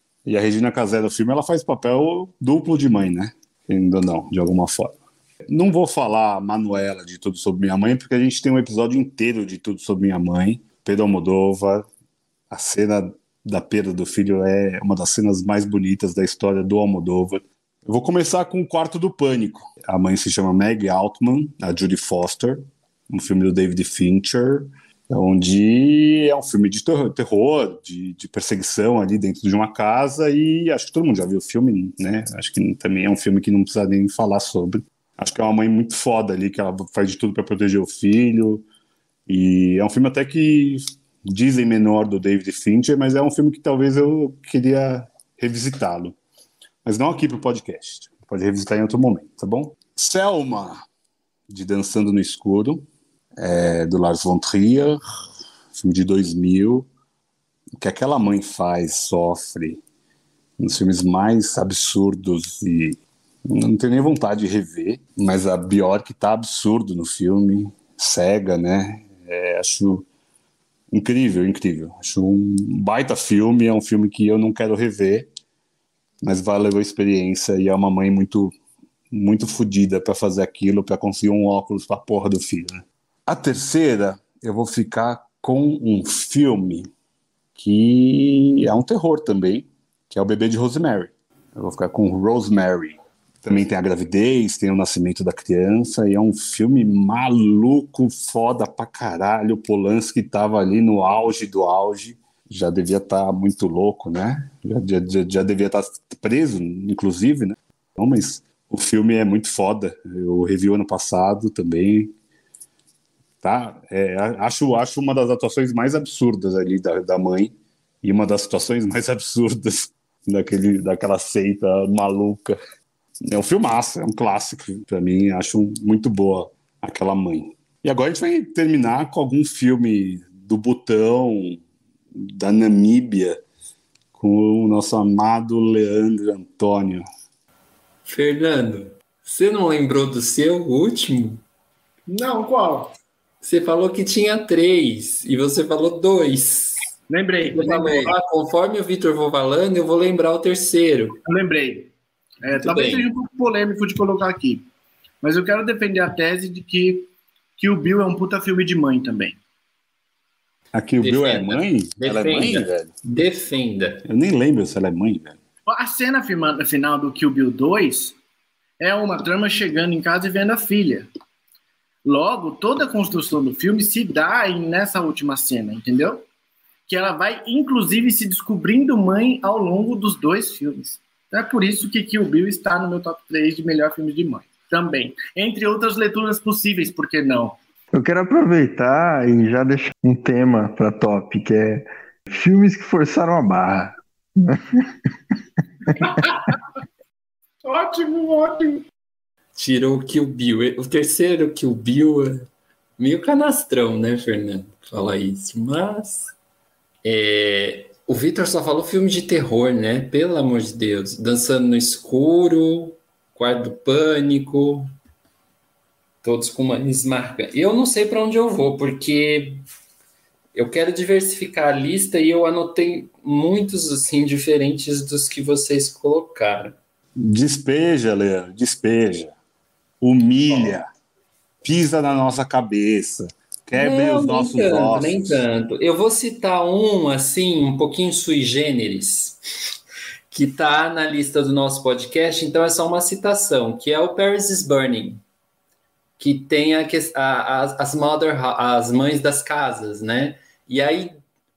E a Regina Casé do filme, ela faz papel duplo de mãe, né? Ainda não, de alguma forma. Não vou falar Manuela de Tudo Sobre Minha Mãe, porque a gente tem um episódio inteiro de Tudo Sobre Minha Mãe. Pedro Almodóvar, a cena da perda do filho é uma das cenas mais bonitas da história do Almodóvar. Eu vou começar com o Quarto do Pânico. A mãe se chama Meg Altman, a Judy Foster, um filme do David Fincher, onde é um filme de terror, de, de, perseguição ali dentro de uma casa e acho que todo mundo já viu o filme, né? Acho que também é um filme que não precisa nem falar sobre. Acho que é uma mãe muito foda ali, que ela faz de tudo para proteger o filho. E é um filme até que dizem menor do David Fincher, mas é um filme que talvez eu queria revisitá-lo mas não aqui para o podcast. Pode revisitar em outro momento, tá bom? Selma, de Dançando no Escuro, é, do Lars von Trier, filme de 2000. O que aquela mãe faz, sofre, nos filmes mais absurdos e não tenho nem vontade de rever, mas a Bjork tá absurdo no filme, cega, né? É, acho incrível, incrível. Acho um baita filme, é um filme que eu não quero rever, mas valeu a experiência e é uma mãe muito muito fodida para fazer aquilo, para conseguir um óculos para porra do filho. Né? A terceira, eu vou ficar com um filme que é um terror também, que é o Bebê de Rosemary. Eu vou ficar com Rosemary. Também tem a gravidez, tem o nascimento da criança, e é um filme maluco, foda pra caralho. O Polanski tava ali no auge do auge já devia estar tá muito louco, né? Já, já, já devia estar tá preso, inclusive, né? Não, mas o filme é muito foda. Eu revi ano passado também. Tá? É, acho, acho uma das atuações mais absurdas ali da, da mãe e uma das situações mais absurdas daquele, daquela seita maluca. É um filmaço, é um clássico para mim. Acho muito boa aquela mãe. E agora a gente vai terminar com algum filme do Butão, da Namíbia com o nosso amado Leandro Antônio. Fernando, você não lembrou do seu último? Não, qual? Você falou que tinha três e você falou dois. Lembrei. Lembrei. Falou, ah, conforme o Vitor for falando, eu vou lembrar o terceiro. Eu lembrei. É, talvez bem. seja um pouco polêmico de colocar aqui, mas eu quero defender a tese de que, que o Bill é um puta filme de mãe também. Aqui o Bill é mãe? Defenda. Ela é mãe, velho? Defenda. Eu nem lembro se ela é mãe, velho. A cena final do Kill Bill 2 é uma trama chegando em casa e vendo a filha. Logo, toda a construção do filme se dá nessa última cena, entendeu? Que ela vai, inclusive, se descobrindo mãe ao longo dos dois filmes. Então é por isso que Kill Bill está no meu top 3 de melhor filme de mãe. Também. Entre outras leituras possíveis, por que não? Eu quero aproveitar e já deixar um tema para top, que é filmes que forçaram a barra. ótimo, ótimo. Tirou o Kill Bill. O terceiro Kill Bill é meio canastrão, né, Fernando? Falar isso. Mas é, o Victor só falou filme de terror, né? Pelo amor de Deus. Dançando no escuro, Quarto do Pânico, todos com uma esmarca. Eu não sei para onde eu vou, porque eu quero diversificar a lista e eu anotei muitos assim diferentes dos que vocês colocaram. Despeja, Leandro, despeja. Humilha. Pisa na nossa cabeça. Quebre Não, os nem nossos tanto, ossos. Nem tanto. Eu vou citar um, assim, um pouquinho sui generis, que está na lista do nosso podcast, então é só uma citação, que é o Paris is Burning, que tem a, que- a- as, as, mother, as mães das casas, né? E aí